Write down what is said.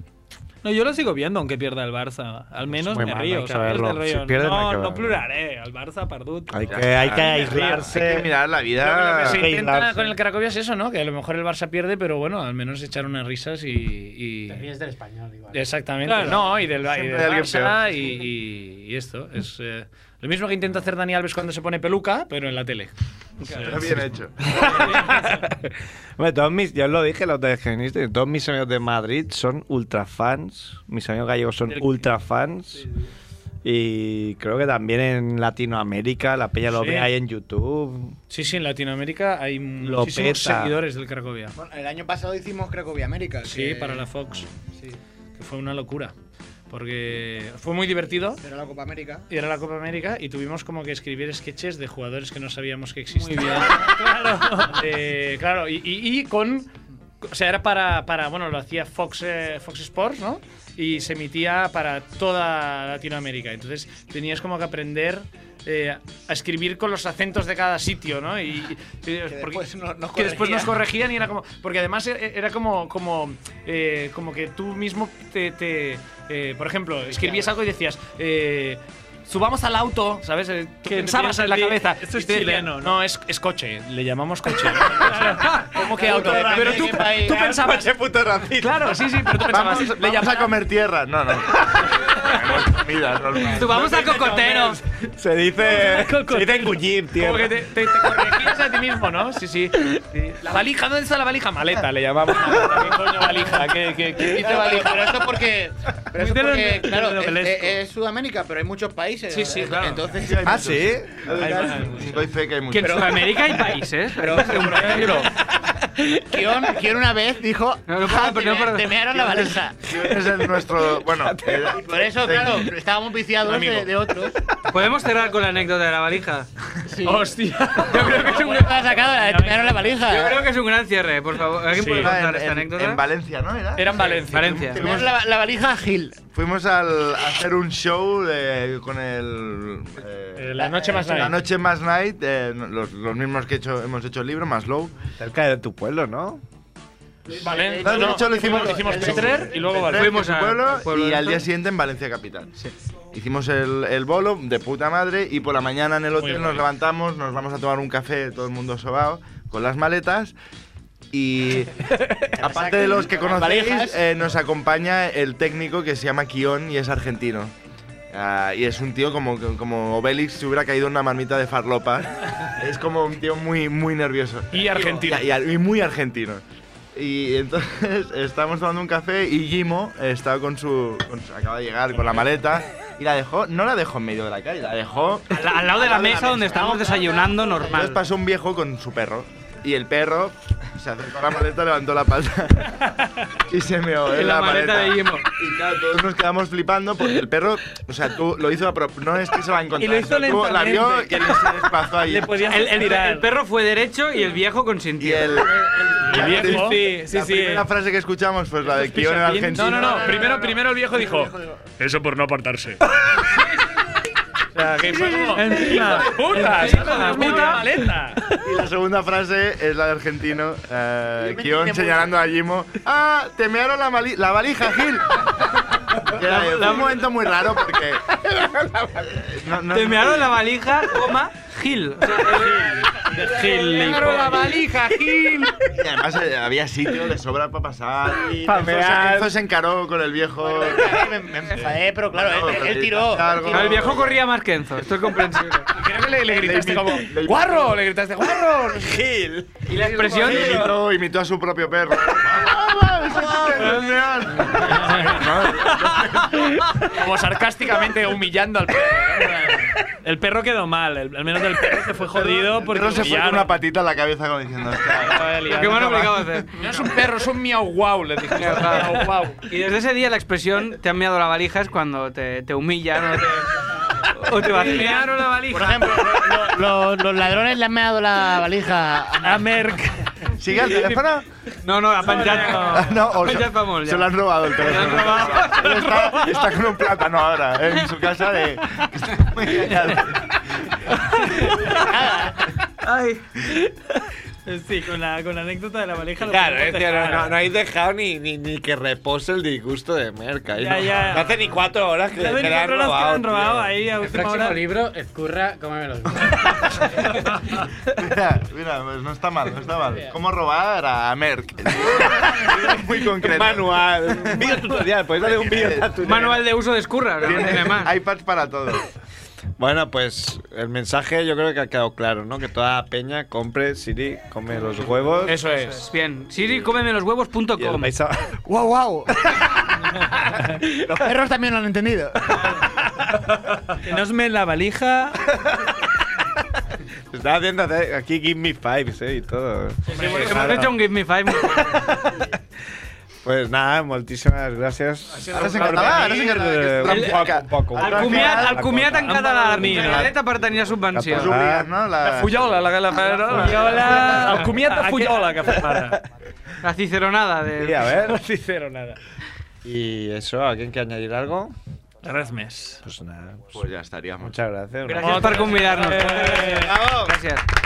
No, yo lo sigo viendo aunque pierda el Barça. Al menos muy me malo, río. hay que o sea, verlo. me río. Si pierden, hay no, que no verlo. pluraré. Al Barça, pardut. Hay que, hay que aislarse. Hay que mirar la Lo que vida. se intenta con el Cracovia es eso, ¿no? Que a lo mejor el Barça pierde, pero bueno, al menos echar unas risas y... y- Es del español, igual. Exactamente. Claro. No, y del, y Siempre del hay alguien Barça peor. y, y- y esto. Es eh, lo mismo que intenta hacer Dani Alves cuando se pone peluca, pero en la tele. Está bien hecho. Hombre, todos mis, yo os lo dije los de guionistas, todos mis amigos de Madrid son ultra fans, mis amigos gallegos son ultra fans. Y creo que también en Latinoamérica, la peña lo Sí. ve ahí en YouTube. Sí, sí, en Latinoamérica hay Lo muchísimos peta. seguidores del Cracovia. Bueno, el año pasado hicimos Cracovia América. Sí, que- para la Fox. Sí. Que fue una locura. Porque fue muy divertido. Era la Copa América. Y era la Copa América y tuvimos como que escribir sketches de jugadores que no sabíamos que existían. Muy bien. claro. Eh, claro, y, y- y con. O sea, era para. para bueno, lo hacía Fox, eh, Fox Sports, ¿no? Y se emitía para toda Latinoamérica. Entonces tenías como que aprender. eh, a escribir con los acentos de cada sitio, ¿no? Y, y- porque- después no- nos que después nos corregían. corregían y era como porque además e- era como como eh, como que tú mismo te, te, eh, por ejemplo escribías algo y decías eh, subamos al auto sabes Eh, tú Que pensabas empieza en la el día- cabeza esto y es te decían, chileno, no, es, es coche le llamamos coche como que auto Depende pero de tú, qué país. tú pensabas Coche, puto racista. claro sí sí pero tú pensabas Vamos, vamos a comer tierra. No, no. Comida, normal. Subamos a cocoteros. Se dice, se dice engullir, tío. Como que te, te- te corregías a ti mismo, ¿no? Sí, sí. Sí. La valija, ¿dónde está la valija? Maleta, le llamamos. Maleta. ¿Qué coño valija? ¿Qué, qué, qué dice Pero, pero, valija? pero esto porque, pero eso Muy de porque, donde- de claro, donde es, les- es- es Sudamérica, pero hay muchos países. Sí, sí, eh, claro. Entonces, Sí, hay Ah, muchos. Hay muchos. Doy fe que hay muchos. Que en Sudamérica hay países. Pero, Pero, por ejemplo, Kion, Kion una vez dijo, "Ah, te me- te mearon la valija. Es el nuestro. Bueno, Y Por eso, claro, estábamos viciados Amigo. de, de otros. ¿Podemos cerrar con la anécdota de la valija? ¡Hostia! Yo creo que es un La sacado, la de te mearon la valija. Yo creo que es un gran cierre, por favor. ¿Alguien Sí. puede Ah, contar en- esta en- anécdota? en Valencia, ¿no? Era, en Valencia. Te mearon la, la valija Gil. Fuimos al, a hacer un show eh, con el. eh, La noche más La night. noche más night, eh, los, los mismos que he hecho, hemos hecho el libro, más low. Cerca de tu pueblo, ¿no? Vale. No, de hecho lo hicimos, hicimos el- Petrer y luego Valencia. Fuimos a pueblo, y al día siguiente. siguiente en Valencia Capital. Hicimos el, el bolo de puta madre y por la mañana en el hotel nos levantamos, nos vamos a tomar un café, todo el mundo sobao, con las maletas. Y aparte de los que Con las conocéis, valijas. eh, nos acompaña el técnico que se llama Kion y es argentino. Ah, y es un tío como, como Obelix si hubiera caído en una marmita de farlopa. es como un tío muy, muy nervioso. Y argentino. Y, y- y muy argentino. Y entonces estábamos tomando un café y Jimo estaba con su, con su- Acaba de llegar con la maleta y la dejó. No la dejó en medio de la calle, la dejó. Al, al lado de la mesa donde estábamos desayunando Entonces normal. pasó un viejo con su perro. Y el perro se acercó a la maleta, levantó la pata y se meó en, En la maleta de Jimo. Y claro, todos nos quedamos flipando porque el perro, o sea, tú lo hizo a prop- No es que se va a encontrar. Y lo hizo o sea, tú la lentamente. vio y le se despazó ahí. el, el- el perro fue derecho y el viejo consintió. La- el viejo- Sí, sí, la sí. primera La frase que escuchamos fue la de Kion en Argentina. No, no, no. Primero, primero el viejo dijo. Eso por no apartarse. O sea, que fue como, Encima, "Hijo de puta! encima, saca la puta". puta maleta! Y la segunda frase es la de argentino. eh, me Kion entiende señalando a Jimo. ¡Ah! ¡Te mearon la, mali- la valija, Gil! Que era, eh, fue un momento muy raro porque. no, no- Te mearon la valija, coma, Gil. O sea, el- mearon la valija, Gil. Y además eh, había sitio de sobra para pasar. Y Pa' Enzo se- mear. Enzo se encaró con el viejo. Me, me enfadé, eh, pero claro, No, él, pero él sí, tiró. algo. No, el viejo corría más que Enzo, esto es comprensible. Creo que le, le gritaste como. ¡Guarro! Le gritaste, ¡Guarro! ¡Gil! Y la expresión. Imitó, imitó a su propio perro. Como sarcásticamente humillando al perro. El perro quedó mal, el- al menos el perro se fue jodido porque Pero se fue con pillaron. una patita en la cabeza como diciendo. Lo que me han obligado a hacer. No es un perro, es un miau guau, le dije. Miau guau. Y desde ese día la expresión te han meado la valija es cuando te, te humillan o te, o te vacilan. la valija. Por ejemplo, lo- lo- los ladrones le han meado la valija a Merck. ¿Sigue el teléfono? No, no, a penjat. Ah, No, o a sea, penjat fa molt, se lo ja. han robado el teléfono. Él Está, está con un plátano ahora ¿eh? en su casa de. Muy genial. Ay. Sí, con la, con la anécdota de la valija. lo Claro, eh, podemos tío, no, dejar. no, no habéis dejado ni, ni, ni que repose el disgusto de Merca. Ya, ya. No hace ni cuatro horas que, Ya que ven le han cuatro horas que robado. le han robado tío. ahí a El última próximo hora. libro, Ezcurra, cómeme los Mira, mira, pues no está mal, no está mal. ¿Cómo robar a Merck? Muy concreto. Manual. Un video tutorial, podéis darle un video tutorial. Manual de uso de escurra, ¿no? Tiene Además. iPads para todo. Bueno, pues el mensaje yo creo que ha quedado claro, ¿no? Que toda peña compre Siri, come los huevos. Eso es. Bien, Siri, cómeme los huevos.com. Y el paisa- ¡Guau, guau! Los perros también lo han entendido. Que no os me la valija. Estaba haciendo hacer aquí Give Me Fives, ¿eh? Y todo. Hemos hecho un Give Me Five. Pues nada, moltíssimes gràcies. Ara s'ha encantat, ara s'ha encantat. Un poc, un poc. El comiat, el comiat en català, la pinzelleta per tenir la subvenció. T'has oblidat, no? La- La fullola, la, la, Ah, la, fullola... El comiat de fullola que fa mare. La ciceronada de... Sí, a ver. No hicieron nada. Y eso, ¿alguien quiere añadir algo? Res més. Pues nada. Pues ya estaríamos. Muchas gracias. Gracias por convidarnos. Eh, Gracias.